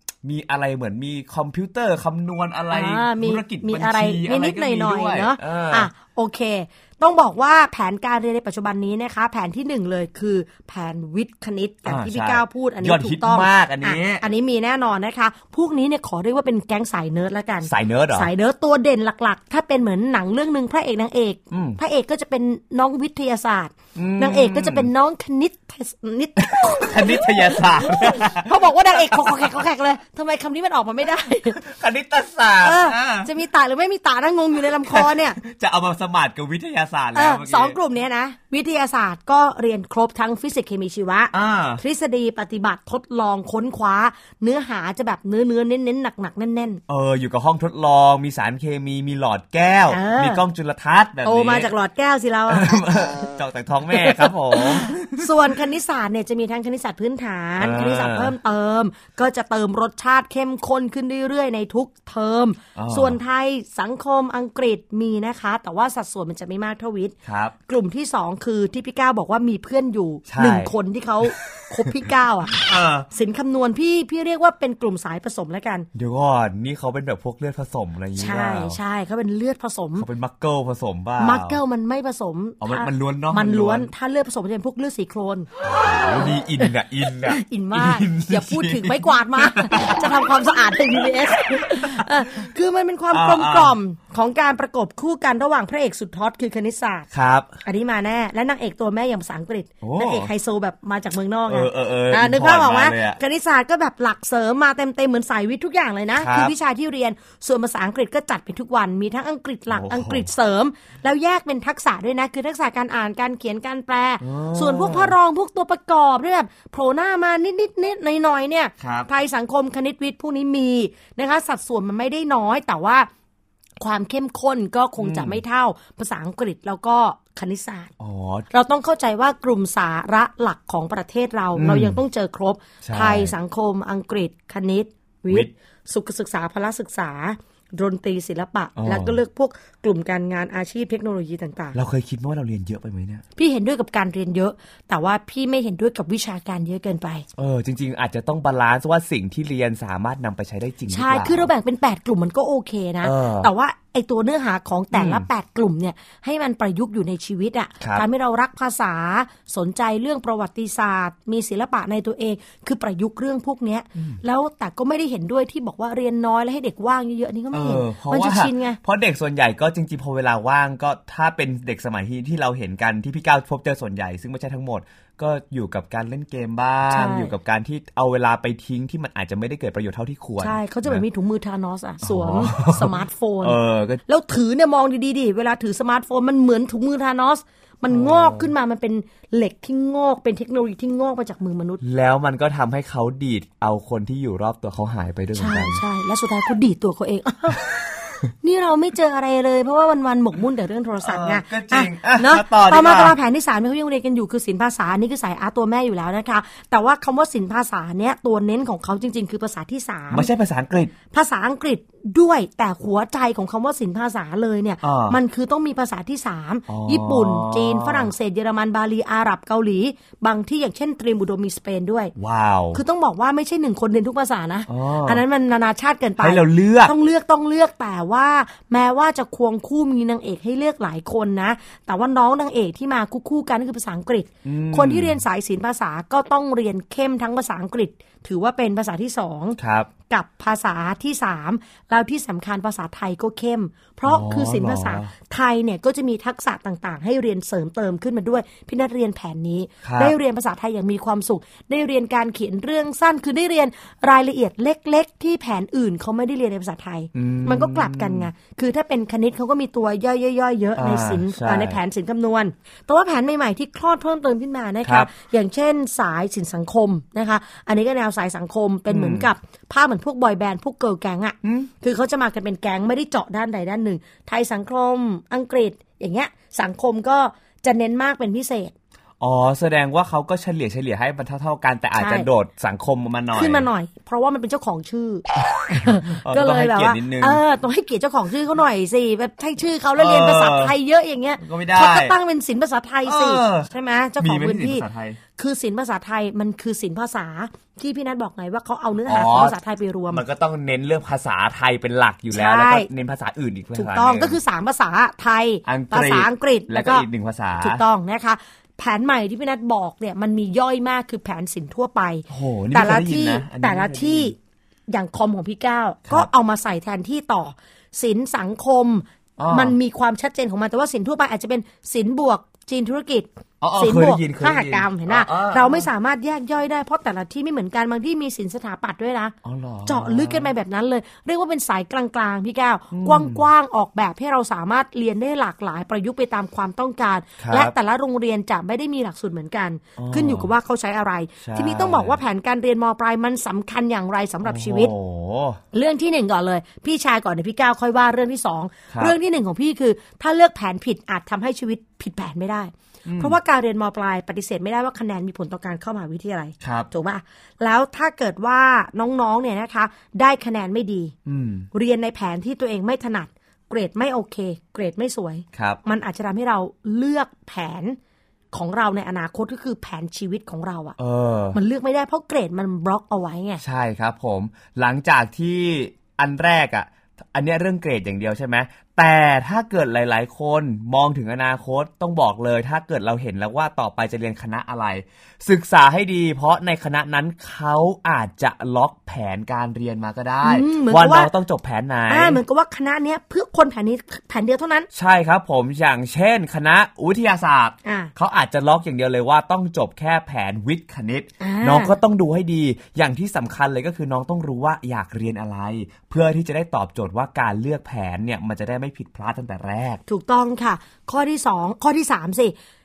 มีอะไรเหมือนมีคอมพิวเตอร์คำนวณอะไร อ่ามี ธุรกิจ มี บัญ อะไร ชีอะไร นิดๆห ก็มี น่อย ด้วย ๆเนาะ เอออ อ่ะโอเค ต้องบอกว่าแผนการเรียนในปัจจุบันนี้นะคะ แผนที่หนึ่งเลยคือแผนวิทย์คณิตอย่าง อ่า ที่ ใช่ พี่ก้าวพูดอันนี้ ยอด ถู ฮิต กต้อง มากอันนี้ ะอันนี้มีแน่นอนนะคะ พวกนี้เนี่ยขอเรียกว่าเป็นแก๊งสายเนิร์ดละกัน สายเนิร์ดเหรอ สายเนิร์ดตัวเด่นหลักๆ ถ้าเป็นเหมือนหนังเรื่องหนึ่งพระเอกนางเอก อืม พระเอกก็จะเป็นน้องวิทยาศาสตร์ นางเอกก็จะเป็นน้องคณิตนิต คณิตศาสตร์ เขาบอกว่านางเอกขอแขกขอแขกเลยทำไมคำนี้มันออกมาไม่ได้ คณิตศาสตร์ เออ อ่า จะมีตาหรือไม่มีตานั่งงงอยู่ในลำคอ เนี่ย จะเอามาสมาร์ทกับวิทยาศาสตร์ เอ แล้ว อ เมื่ สองกลุ่มเนี้ยนะ วิทยาศาสตร์ก็เรียนครบทั้งฟิสิกส์เคมีชีวะ อ่า ทฤษฎีปฏิบัติทดลองค้นคว้า เนื้อหาจะแบบเนื้อเนื้อเน้นเน้นๆหนักหนักๆแน่นแน่น เออ อยู่กับห้องทดลอง มีสารเคมี มีหลอดแก้ว เออ มีกล้องจุลทรรศน์แบบ ๆ นี้ โตมาจากหลอดแก้วสิเราอะ เจอกจากท้องแม่ครับผม ส่วนคณิตศาสตร์เนี่ยจะมีทั้งคณิตศาสตร์พื้นฐาน อ่า คณิตศาสตร์เพิ่มเติม ก็จะเติมรสชาติเข้มข้นขึ้นเรื่อยๆ ในทุกเทอม อ๋อ ส่วนไทยสังคมอังกฤษมีนะคะ แต่ว่าสัดส่วนมันจะไม่มากเท่าวิทย์ ครับ กลุ่มที่สองคือที่พี่ก้าวบอกว่ามีเพื่อนอยู่ ใช่ หนึ่งคนที่เขา คบพี่ก้าวอ่ะ เออ สินคำนวณพี่พี่เรียกว่าเป็นกลุ่มสายผสมแล้วกัน เดี๋ยวก่อน นี่เขาเป็นแบบพวกเลือดผสมอะไรอย่างเงี้ย ใช่ใช่เขาเป็นเลือดผสม เขาเป็นมักเกิลผสมบ้า มั มั กเกิลมันไม่ผสม อ๋อมันมันล้วนเนอะ มันล้วน มันล้วน ถ้าเลือดผสมจะเป็นพวกเลือดสีโครน ดีอินอะอินอะ อินมาก อย่าพูดถึงไม่กวาดมา จะทำความสะอาดใน BBS เออคือมันเป็นความ อ่าก ก ลมกล่อมของการประกบคู่กันระหว่างพระเอกสุดฮอตคือคณิตศาสตร์ ครับ อันนี้มาแน่ และนางเอกตัวแม่อย่างภาษาอังกฤษ โอ้ นางเอกไฮโซแบบมาจากเมืองนอกไง เออเออเออ อ่านึกภาพออกไหม ถอดมาเลยอะ คณิตศาสตร์ก็แบบหลักเสริมมาเต็มเต็มๆเหมือนสายวิทย์ทุกอย่างเลยนะ ครับ คือวิชาที่เรียนส่วนภาษาอังกฤษก็จัดไปทุกวันมีทั้งอังกฤษหลัก โอ้โห อังกฤษเสริม แล้วแยกเป็นทักษะด้วยนะ คือทักษะการอ่านการเขียนการแปล ส่วนพวกพระรองพวกตัวประกอบเนี่ยแบบโผล่หน้ามานิดนิดนิดหน่อยๆเนี่ย ครับ ไทยสังคมคณิตวิทย์พวกนี้มีนะคะ สัดส่วนมันไม่ได้น้อยแต่ว่า ความเข้มข้นก็คงจะไม่เท่าภาษาอังกฤษแล้วก็คณิตศาสตร์ อ๋อ เราต้องเข้าใจว่ากลุ่มสาระหลักของประเทศเรา เรายังต้องเจอครบ ใช่ ไทยสังคม อังกฤษ คณิต วิ วิ ท ทย์ ย์ สุขศึกษาพละศึกษาดนตรีศิลปะ อ๋อ แล้วก็เลือกพวกกลุ่มการงานอาชีพเทคโนโลยีต่าง เราเคยคิดว่าเราเรียนเยอะไปไหมเนี่ย ๆ พี่เห็นด้วยกับการเรียนเยอะ แต่ว่าพี่ไม่เห็นด้วยกับวิชาการเยอะเกินไป เออ จริง ๆ อาจจะต้องบาลานซ์ว่าสิ่งที่เรียนสามารถนำไปใช้ได้จริงหรือ ใช่ เปล่า คือเราแบ่งเป็น 8 กลุ่มมันก็โอเคนะ เออ แต่ว่าไอตัวเนื้อหาของแต่ละ 8 กลุ่มเนี่ยให้มันประยุกต์อยู่ในชีวิตอะ ครั่ ะ บ ทำให้เรารักภาษา สนใจเรื่องประวัติศาสตร์ มีศิลปะในตัวเอง คือประยุกต์เรื่องพวกเนี้ย แล้วแต่ก็ไม่ได้เห็นด้วยที่บอกว่าเรียนน้อยแล้วให้เด็กว่างเยอะๆอันนี่ก็ไม่เห็น ออเพราะ มันจะ ว่า ชินไง เพราะเด็กส่วนใหญ่ก็จริงๆพอเวลาว่างก็ถ้าเป็นเด็กสมัยที่ที่เราเห็นกันที่พี่ก้าวพบเจอส่วนใหญ่ ซึ่งไม่ใช่ทั้งหมด ก็อยู่กับการเล่นเกมบ้า ใช่ ง อยู่กับการที่เอาเวลาไปทิ้งที่มันอาจจะไม่ได้เกิดประโยชน์เท่าที่ควร ใช่เขาจะแบบมีถุงมือทานอสอ่ะสวม อ๋อ สมาร์ทโฟน เออก็ แล้วถือเนี่ยมองดีๆดิเวลาถือสมาร์ทโฟนมันเหมือนถุงมือทานอส มันงอกขึ้นมามันเป็นเหล็กที่งอกเป็นเทคโนโลยีที่งอกมาจากมือมนุษย์ แล้วมันก็ทำให้เขาดีดเอาคนที่อยู่รอบตัวเขาหายไปด้วยเหมือ ใช่ นกัน ใช่และสุดท้ายเขาดีดตัวเขา เอง นี่เราไม่เจออะไรเลย เพราะว่าวันๆหมกมุ่นแต่เรื่องโทรศัพท์ไง เออก็จริง อ่ะ อ่ะ เนาะ มาต่อดีกว่า ต่อมากระลาแผนที่สามเนี่ยเขายังเรียนกันอยู่คือศิลปภาษาอันนี่คือสายอาร์ตตัวแม่อยู่แล้วนะคะ แต่ว่าคำว่าศิลปภาษาเนี่ยตัวเน้นของเขาจริง ๆ คือภาษาที่สาม ไม่ใช่ภาษาอังกฤษ ภาษาอังกฤษด้วยแต่หัวใจของคำว่าศิลปภาษาเลยเนี่ย อ่ามั มันคือต้องมีภาษาที่ อ๋อ 3 ญี่ปุ่น จีน ฝรั่งเศสเยอรมันบาลีอาหรับเกาหลี บางที่อย่างเช่นเตรียมอุดมมีสเปนด้วย ว้าว คือต้องบอกว่าไม่ใช่หนึ่งคนเรียนทุกภาษานะ อ๋ออั นนั้นมันนานาชาติเกินไป ให้เราเลือก ต้องเลือกต้องเลือกแต่ว่า แม้ว่าจะควงคู่มีนางเอกให้เลือกหลายคนนะ แต่ว่าน้องนางเอกที่มาคู่คู่ๆกันก็คือภาษาอังกฤษ คนที่เรียนสายศิลปภาษาก็ต้องเรียนเข้มทั้งภาษาอังกฤษ ถือว่าเป็นภาษาที่สอง ครับ กับภาษาที่ 3 แล้วที่สำคัญภาษาไทยก็เข้ม เพราะ อ๋อ คือศิลป์ภาษา เหรอ ไทยเนี่ยก็จะมีทักษะต่างๆ ให้เรียนเสริมเติมขึ้นมาด้วย พี่นัทเรียนแผนนี้ ครับ ได้เรียนภาษาไทยอย่างมีความสุข ได้เรียนการเขียนเรื่องสั้น คือได้เรียนรายละเอียดเล็ก ๆ ที่แผนอื่นเขาไม่ได้เรียนในภาษาไทย มันก็กลับกันไงคือถ้าเป็นคณิตเขาก็มีตัวย่อยๆเยอะในศิลป์ อ่าใช่ อ่าในแผนศิลป์คำนวณ แต่ว่าแผนใหม่ๆที่คลอดเพิ่มเติมขึ้นมานะ ครั คะ บ อย่างเช่นสายสินสังคมนะคะ อันนี้ก็แนวสายสังคมเป็นเหมือนกับภาพเหมือนพวกบอยแบนด์พวกเกิร์ลแก๊งอ่ะ คือเขาจะมากันเป็นแก๊งไม่ได้เจาะด้านใดด้านหนึ่ง ไทยสังคม อังกฤษ อย่างเงี้ย สังคมก็จะเน้นมากเป็นพิเศษ อ๋อแสดงว่าเขาก็เฉลี่ยเฉลี่ยให้มันเท่าๆกันแต่อาจจะ ใช่ โดดสังคมมาหน่อย ขึ้นมาหน่อย เพราะว่ามันเป็นเจ้าของชื่อ อ๋อ ก็เลยแบบว่า ต้องให้เกียรตินิดนึง เออ ต้องให้เกียรติเจ้าของชื่อเขาหน่อยสิแบบใช่ชื่อเขาแล้วเรียนภาษาไทยเยอะอย่างเงี้ย ก็ไม่ได้ เขาก็ตั้งเป็นศิลป์ภาษาไทยสิ เออ ใช่ไหมเจ้าของพื้นที่ มีไหมศิลป์ภาษาไทย คือศิลป์ภาษาไทยมันคือศิลป์ภาษาที่พี่นัทบอกไงว่าเขาเอาเนื้อหา อ๋อ ของภาษาไทยไปรวม มันก็ต้องเน้นเรื่องภาษาไทยเป็นหลักอยู่แล้ว ใช่ แล้วก็เน้นภาษาอื่นอีกภาษา ถูกต้อง หนึ่ ก็คือสามภาษาไทย อังกฤษ ภาษาอังกฤษ แล้วก็อีกหนึ่งภาษา ถูกต้องนะคะ แผนใหม่ที่พี่นัทบอกเนี่ยมันมีย่อยมากคือแผนสินทั่วไป โอ้โหนี่ แต่ละ ไม่เคยได้ยิน ที่ นะอันนี้ แต่ละ ไม่เคยได้ยิน ที่อย่างคอมของพี่ก้าวก็เอามาใส่แทนที่ต่อสินสังคม อ๋อ มันมีความชัดเจนของมันแต่ว่าสินทั่วไปอาจจะเป็นสินบวกจีนธุรกิจ อ๋ออ๋อ สิน เคบยได้ วก ยินเคยได้ ข้า ยิน หกรรมเห็นป่ะ อ๋ออ๋อ เราไม่สามารถแยกย่อยได้เพราะแต่ละที่ไม่เหมือนกันบางที่มีสินสถาปัตย์ด้วยนะ อ๋อเหรอ เจาะลึกกันไปแบบนั้นเลย เรียกว่าเป็นสายกลางๆ พี่แก้ว กว้างๆ ออกแบบให้เราสามารถเรียนได้หลากหลายประยุกต์ไปตามความต้องการ ครับ และแต่ละโรงเรียนจะไม่ได้มีหลักสูตรเหมือนกัน ขึ้นอยู่กับว่าเขาใช้อะไร ใช่ ทีนี้ต้องบอกว่าแผนการเรียนมปลายมันสำคัญอย่างไรสำหรับชีวิต โอ้โห เรื่องที่หนึ่งก่อนเลย พี่ชายก่อนเดี๋ยวพี่ก้าวค่อยว่าเรื่องที่สอง ครับ เรื่องที่หนึ่งของพี่คือ ถ้าเลือกแผนผิดอาจทำให้ชีวิตผิดแผนไม่ได้ เพราะว่าการเรียนมปลายปฏิเสธไม่ได้ว่าคะแนนมีผลต่อการเข้ามหาวิทยาลัย ครับ ถูกป่ะแล้วถ้าเกิดว่าน้องๆเนี่ยนะคะ ได้คะแนนไม่ดี อืม เรียนในแผนที่ตัวเองไม่ถนัด เกรดไม่โอเค เกรดไม่สวย ครับ มันอาจจะทำให้เราเลือกแผนของเราในอนาคตก็คือแผนชีวิตของเราอะ เออ มันเลือกไม่ได้เพราะเกรดมันบล็อกเอาไว้ไง ใช่ครับผม หลังจากที่อันแรกอะ่ะ อันเนี้ยเรื่องเกรดอย่างเดียวใช่ไหมแต่ถ้าเกิดหลาย ๆ คนมองถึงอนาคตต้องบอกเลย ถ้าเกิดเราเห็นแล้วว่าต่อไปจะเรียนคณะอะไร ศึกษาให้ดี เพราะในคณะนั้นเขาอาจจะล็อกแผนการเรียนมาก็ได้ อืมเหมือน ว่า กับ น้ ว่า องต้องจบแผนไหน อ่าเหมือนกับว่าคณะเนี้ยเพื่อคนแผนนี้แผนเดียวเท่านั้น ใช่ครับผมอย่างเช่น คณะวิทยาศาสตร์ อ่า เขาอาจจะล็อกอย่างเดียวเลยว่าต้องจบแค่แผนวิทย์คณิต อ่า น้องก็ต้องดูให้ดี อย่างที่สำคัญเลยก็คือน้องต้องรู้ว่าอยากเรียนอะไร เพื่อที่จะได้ตอบโจทย์ว่าการเลือกแผนเนี่ยมันจะได้ไม่ผิดพลาดตั้งแต่แรก ถูกต้องค่ะ ข้อที่สองข้อที่สามสิ